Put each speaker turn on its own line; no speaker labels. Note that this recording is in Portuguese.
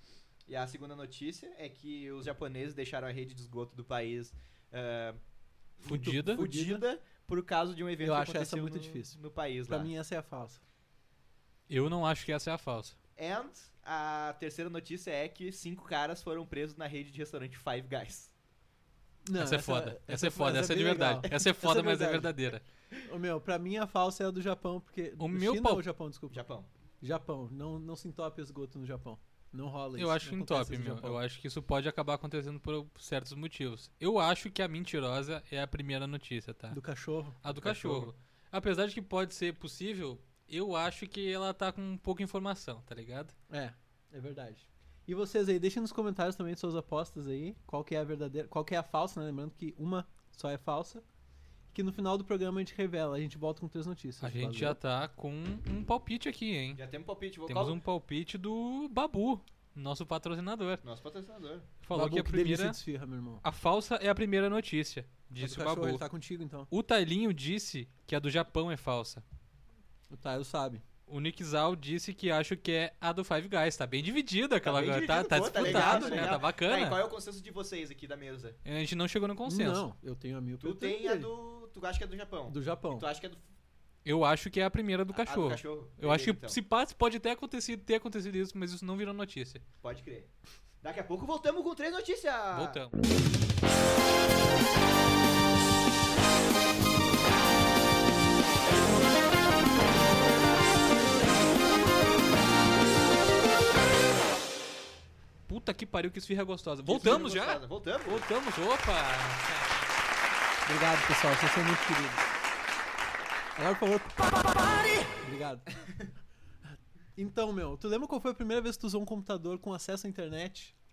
E a segunda notícia é que os japoneses deixaram a rede de esgoto do país eh, muito
Fudida.
fudida por causa de um evento
Eu
que
acho essa
aconteceu
muito
no,
difícil.
no país
Pra
lá.
mim essa é a falsa.
Eu não acho que essa é a falsa.
And a terceira notícia é que cinco caras foram presos na rede de restaurante Five Guys.
Não,
essa é foda. Essa, é foda, essa é,
bem
de verdade.
legal.
Essa é foda, mas é
verdade.
verdadeira.
Ô, meu, pra mim a falsa é a do Japão, porque.
O
China
meu pau-
ou Japão, desculpa.
Japão.
Japão. Não, não se entope esgoto no Japão. Não rola isso.
Eu acho
não
em
acontece
top,
isso no
meu.
Japão.
Eu acho que isso pode acabar acontecendo por certos motivos. Eu acho que a mentirosa é a primeira notícia, tá?
Do cachorro.
a do
cachorro.
cachorro. Apesar de que pode ser possível, eu acho que ela tá com pouca informação, tá ligado?
É, é verdade. E vocês aí, deixem nos comentários também suas apostas aí. Qual que é a verdadeira. Qual que é a falsa, né? Lembrando que uma só é falsa. Que no final do programa a gente revela. A gente volta com três notícias.
A gente
Valeu.
já tá com um palpite aqui, hein?
Já temos palpite. Vou
Temos
qual-
um palpite do Babu, nosso patrocinador.
Nosso patrocinador.
Falou
Babu,
que a
delícia
primeira.
de esfirra, meu irmão. é
A falsa é a primeira notícia,
A do
disse o
cachorro, tá-
Babu.
Ele tá contigo então.
O Tailinho disse que a do Japão é falsa.
O Tyler sabe.
O Nick Zal disse que acho que é a do Five Guys. Tá bem dividida aquela
bem
agora. Tá,
dividido,
tá
pô, tá
disputado,
legal, tá
né?
legal.
Tá
Tá, e
bacana.
qual é o consenso de vocês aqui da mesa?
A gente não chegou no consenso.
Não, eu tenho a minha
Tu
opinião.
tem a do. Tu acha que é do Japão?
Do Japão.
Tu acha que é do,
Eu acho que é a primeira do
a- a
cachorro.
do cachorro?
Eu acho que
Beleza, então.
se passa, pode ter acontecido, ter acontecido isso, mas isso não virou notícia.
Pode crer. Daqui a pouco voltamos com três notícias.
Voltamos. Puta que pariu, que esfirra gostosa. Voltamos
Isso,
já?
gostosa. Voltamos.
Voltamos, opa!
Obrigado, pessoal. Vocês são muito queridos. Agora, por favor. Obrigado. Então, meu, tu lembra qual foi a primeira vez que tu usou um computador com acesso à internet?